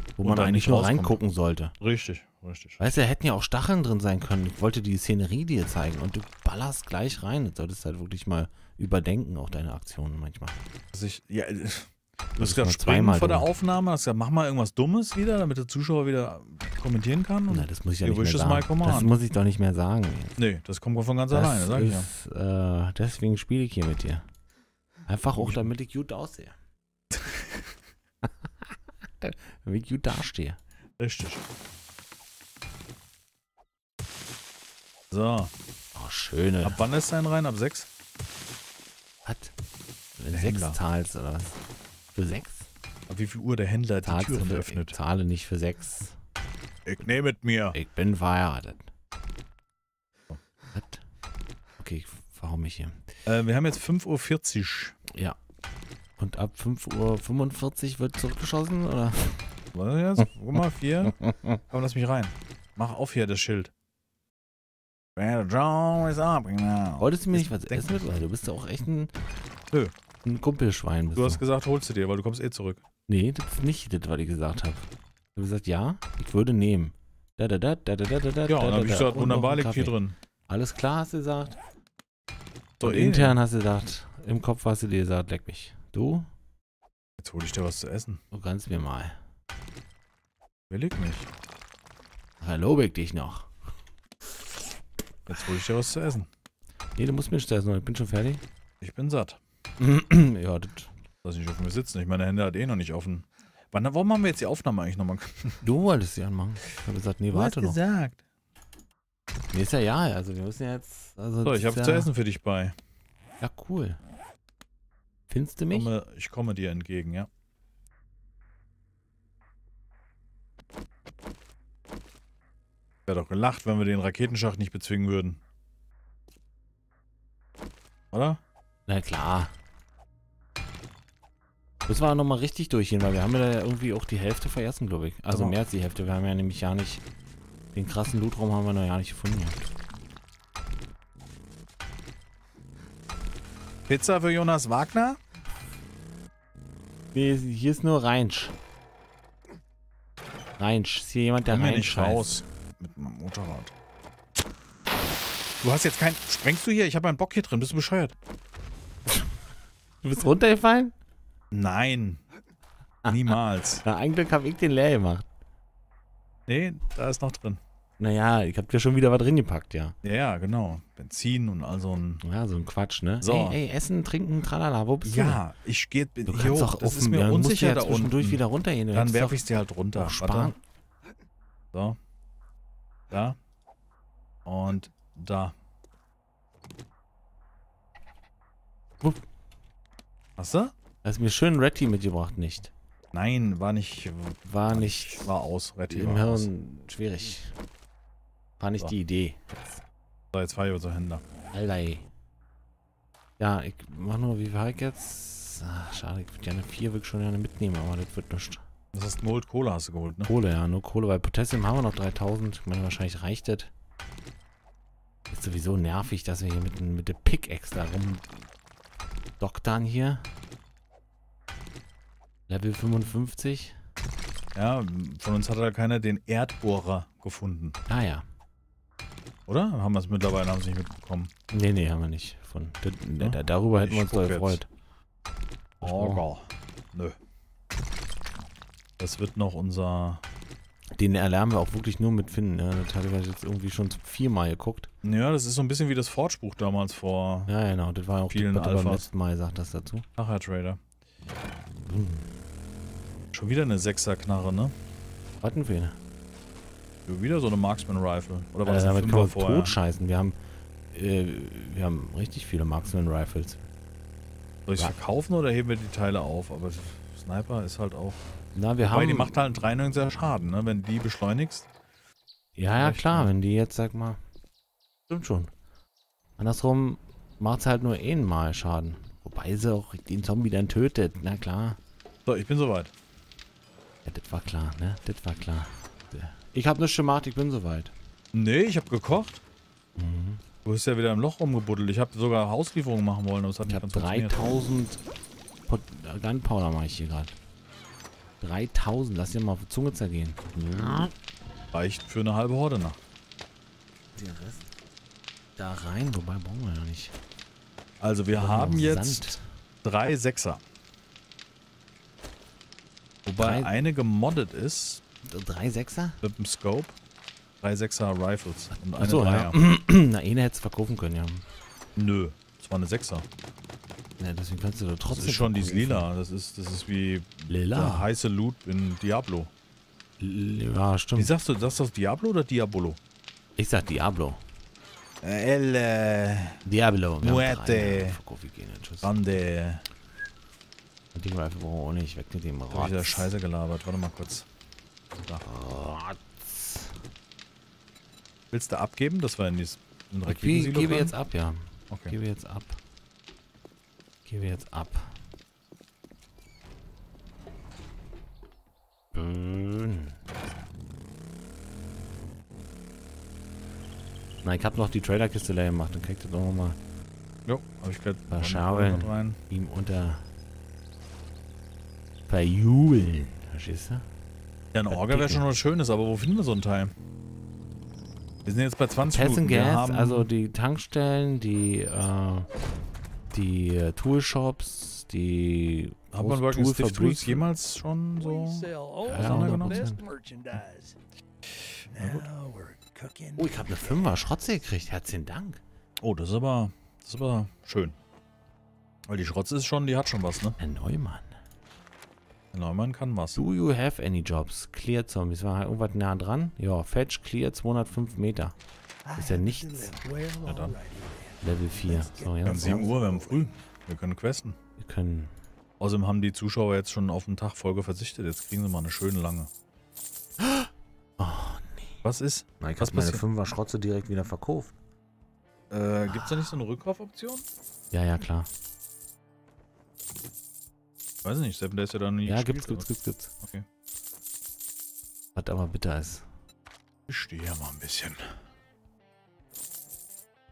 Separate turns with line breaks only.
wo man eigentlich
nicht
nur
rauskommt.
reingucken sollte.
Richtig, richtig.
Weißt du, da hätten ja auch Stacheln drin sein können. Ich wollte die Szenerie dir zeigen und du ballerst gleich rein. Du solltest halt wirklich mal überdenken, auch deine Aktionen manchmal.
Dass ich, ja, du
Das
hast gerade
zweimal
vor der. Aufnahme, hast gesagt, mach mal irgendwas Dummes wieder, damit der Zuschauer wieder kommentieren kann.
Na, das muss ich ja nicht mehr sagen. Das muss ich doch nicht mehr sagen.
nee, das kommt von ganz
Das
alleine, sag ich ja.
äh, deswegen spiele ich hier mit dir. Einfach auch, damit ich gut aussehe. damit ich gut dastehe.
Richtig. So,
Oh, schöne.
ab wann ist dein rein? Ab sechs?
Was? Wenn du
Der
sechs
Händler.
zahlst oder was? Für sechs?
Ab wie viel Uhr der Händler die
Zahlst
Türen
für,
öffnet?
Ich zahle nicht für sechs.
Ich nehme mit mir.
Ich bin verheiratet. Was? Okay, ich verhau mich hier.
Äh, wir haben jetzt 5.40 Uhr.
Ja. Und ab 5.45 Uhr wird zurückgeschossen, oder?
Was ist jetzt? Guck mal, vier. Komm, lass mich rein. Mach auf hier das Schild. Well, John is up now.
Wolltest du mir nicht was essen mit? Du bist ja auch echt ein,
Nö.
ein Kumpelschwein.
Du hast gesagt, holst du dir, weil du kommst eh zurück.
nee, das ist nicht das, was ich gesagt habe. Ich habe gesagt, ja, ich würde nehmen. Da, da, da, da, da, da, da,
Ja,
da,
und dann
da,
hab ich
da.
gesagt,
Und
wunderbar,
noch ein
liegt hier
Kaffee.
drin.
Alles klar, hast du gesagt.
So,
Und
eh.
intern hast du gesagt, im Kopf hast du dir gesagt, leck mich. Du,
Jetzt hol ich dir was zu essen.
du kannst mir mal.
Will ich nicht.
Hallo, ich dich noch.
Jetzt hol ich dir was zu essen.
Nee, du musst mir nicht essen, ich bin schon fertig.
Ich bin satt.
ja, das,
Lass nicht auf mir sitzen. Ich meine Hände hat eh noch nicht offen. Wann, warum haben wir jetzt die Aufnahme eigentlich nochmal?
du wolltest sie anmachen. Ich habe gesagt, nee, warte noch.
gesagt.
Nee, ist ja ja, also wir müssen ja jetzt. Also
So, ich habe
ist
zu
ja,
essen für dich bei.
Ja, cool. Findest du
Ich
mich?
komme, ich komme dir entgegen, ja. Wäre doch gelacht, wenn wir den Raketenschacht nicht bezwingen würden. Oder?
Na klar. Müssen wir auch nochmal richtig durchgehen, weil wir haben ja irgendwie auch die Hälfte vergessen, glaube ich. Also
Genau.
mehr als die Hälfte. Wir haben ja nämlich ja nicht. Den krassen Lootraum haben wir noch ja nicht gefunden. gehabt.
Pizza für Jonas Wagner?
Nee, hier ist nur Reinsch. Reinsch. Ist hier jemand, der
Komm
Reinsch
nicht raus. Mit meinem Motorrad. Du hast jetzt kein... Sprengst du hier? Ich habe einen Bock hier drin. Bist du bescheuert?
Du bist runtergefallen?
Nein. Niemals.
Na, eigentlich habe ich den leer gemacht.
Nee, da ist noch drin.
Naja, ich hab dir schon wieder was drin gepackt, ja.
Ja, ja, genau. Benzin und all so ein...
Ja, so ein Quatsch, ne?
So.
Ey, ey, essen, trinken, tralala, wo bist du?
Ja, ich gehe...
denn? Du
Jo,
kannst doch
das ist mir
ja, du musst
unsicher
ja
da unten.
wieder runtergehen. Du
Dann
hättest
werfe
doch
ich sie halt runter.
sparen.
So. Da. Und da.
Wupp.
Hast du?
Hast mir schön Retty mitgebracht, nicht?
Nein, war nicht.
War nicht
War aus.
Im
war aus.
Hirn schwierig. War nicht
So.
die Idee.
So, jetzt fahr ich unser Händler.
Alter, ey. Ja, ich mach nur, wie war ich jetzt? Ach, schade, ich würde gerne vier wirklich schon gerne mitnehmen, aber das wird nichts.
Das heißt, Mold Cola hast du geholt, ne?
Kohle, ja, nur Kohle, weil Potassium haben wir noch 3000. Ich meine, wahrscheinlich reicht das. Ist sowieso nervig, dass wir hier mit, mit der Pickaxe da rum doktern hier. Level 55.
Ja, von uns hat da keiner den Erdbohrer gefunden.
Ah ja.
Oder? Haben wir es mittlerweile, haben sie nicht mitbekommen.
Nee, nee, haben wir nicht. Von,
Ja?
da, darüber hätten
Ich
wir uns doch gefreut.
Orger. Nö. Das wird noch unser.
Den erlernen wir auch wirklich nur mit Finnen. Ja, das habe ich jetzt irgendwie schon viermal geguckt.
Ja, das ist so ein bisschen wie das Forge-Buch damals vor
Ja, genau. Das war auch
Vielen
das, was du beim
Alphas.
letzten Mal gesagt hast dazu.
Nachher Trader.
Hm.
Schon wieder eine Sechser-Knarre, ne?
Warten wir.
Wieder so eine Marksman-Rifle. Oder war
Alter,
das ein
damit
Fünfer
kann man totscheißen. Wir haben, äh, wir haben richtig viele Marksman Rifles.
Soll ich es
Ja.
verkaufen oder heben wir die Teile auf? Aber Sniper ist halt auch.
Na, wir
Wobei,
haben.
die macht halt 93er Schaden, ne? Wenn die beschleunigst.
ja, ja, klar,
ne?
wenn die jetzt, sag mal. Stimmt schon. Andersrum macht es halt nur einmal Schaden. Wobei sie auch den Zombie dann tötet. Na klar.
So, ich bin soweit.
Ja, das war klar, ne? Das war klar. Ich habe nichts gemacht, ich bin soweit.
Nee, ich habe gekocht.
Mhm.
Du bist ja wieder im Loch rumgebuddelt. Ich habe sogar Hauslieferungen machen wollen, aber es hat
Ich
nicht ganz funktioniert.
3000 Pot äh, Gunpowder mache ich hier gerade. 3000, lass dir mal auf die Zunge zergehen. Ja.
Reicht für eine halbe Horde nach.
Den Rest da rein, wobei brauchen wir noch nicht.
Also wir haben jetzt
Sand.
drei Sechser. Wobei
Drei-
eine gemoddet ist
Drei Sechser?
mit dem Scope. Drei Sechser Rifles und eine
Achso,
Dreier.
ja. Na, eine hättest du verkaufen können, ja.
Nö, das war eine Sechser.
ja. Deswegen kannst du doch
Das
trotzdem.
ist schon dieses. Lila. Das ist, das ist wie der
Lila.
heiße Loot in Diablo.
L- Ja,
Wie
stimmt.
sagst du, sagst du das Diablo oder Diabolo?
Ich sag Diablo.
El äh,
Diablo. Wir haben
Muerte.
drei, ja. Verkauf ich gehen, tschüss.
Grande.
Und den Rifle brauchen wir auch nicht. Weg mit dem
Da hab wieder
Rotz.
Scheiße gelabert. Warte mal kurz. Da.
Rotz.
Willst du abgeben, dass wir in dieses in Raketensilo
gebe jetzt ab, ja.
Okay.
Gebe jetzt ab. Gebe jetzt ab. Schön. Na, ich hab noch die Trailerkiste leer gemacht. Dann kriegt ihr doch nochmal
Jo, hab ich noch
schauen.
mit rein.
ihm unter verjubeln. Verstehst du?
Ja, ein Orga wäre schon was Schönes, aber wo finden wir so ein Teil? Wir sind jetzt bei 20
Pass and
Minuten. Wir
Gas,
haben,
also die Tankstellen, die, äh, die äh, Toolshops, die
hat man Working Stiff Tools jemals schon so?
sell only
Ja,
the
100%.
best merchandise. Now we're cooking.
Oh, ich habe eine Fünfer Schrotze gekriegt. Herzlichen Dank.
Oh, das ist aber, das ist aber schön. Weil die Schrotze ist schon, die hat schon was, ne?
Herr Neumann.
Neumann kann was.
Do you have any jobs? Clear Zombies. War irgendwas nah dran? Ja, Fetch Clear 205 Meter. Ist ja nichts.
Ja, dann.
Level 4. So,
Wir haben
jetzt.
7 Uhr, wir haben früh. Wir können questen.
Wir können.
Außerdem haben die Zuschauer jetzt schon auf den Tag Folge verzichtet. Jetzt kriegen sie mal eine schöne lange.
Oh,
Was ist?
Na, ich
Was
habe meine
passiert?
Fünfer Schrotze direkt wieder verkauft.
Äh, gibt's da nicht so eine Rückkaufoption?
Ja, ja, klar.
Weiß ich nicht, Seven Days ja da nie
Ja,
gespielt,
gibt's, gibt's, gibt's, gibt's.
Okay.
Was aber bitter ist.
Ich stehe ja mal ein bisschen.